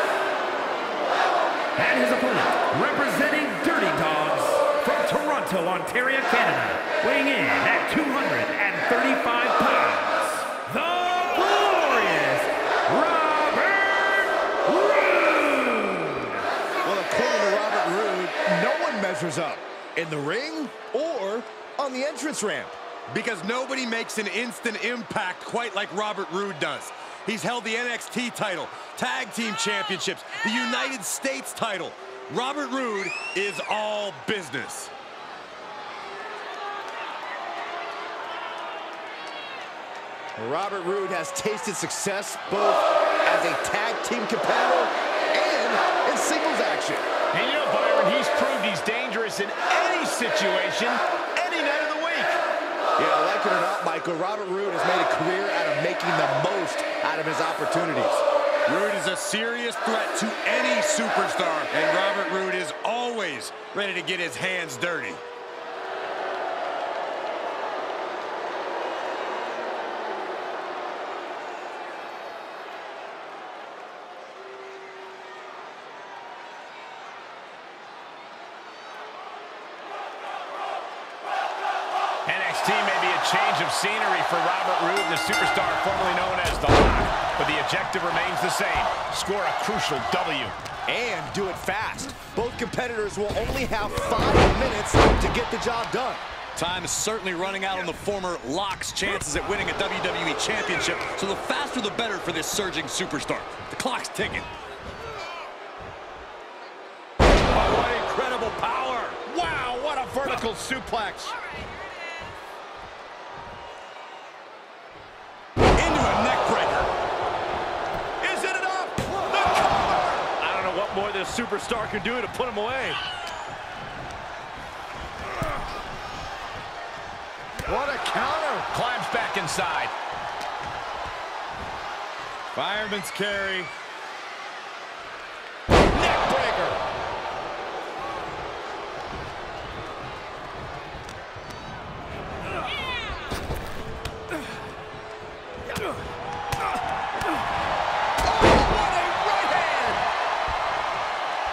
And his opponent, representing Dirty Dawgs from Toronto, Ontario, Canada, weighing in at 235 pounds, the glorious Robert Roode. Well, according to Robert Roode, no one measures up in the ring or on the entrance ramp. Because nobody makes an instant impact quite like Robert Roode does. He's held the NXT title, Tag Team Championships, the United States title. Robert Roode is all business. Robert Roode has tasted success both as a tag team competitor and in singles action. And you know, Byron, he's proved he's dangerous in any situation, any night of the week. Yeah, like it or not, Michael, Robert Roode has made a career out of making the most out of his opportunities. Roode is a serious threat to any superstar, and Robert Roode is always ready to get his hands dirty. NXT may be a change of scenery for Robert Roode, the superstar formerly known as The Lock, but the objective remains the same, score a crucial W. And do it fast. Both competitors will only have five minutes to get the job done. Time is certainly running out on the former Lock's chances at winning a WWE Championship, so the faster the better for this surging superstar. The clock's ticking. Oh, what incredible power! Wow, what a vertical suplex! Into a neck breaker. Is it enough? The cover! I don't know what more this superstar can do to put him away. What a counter! Climbs back inside. Fireman's carry.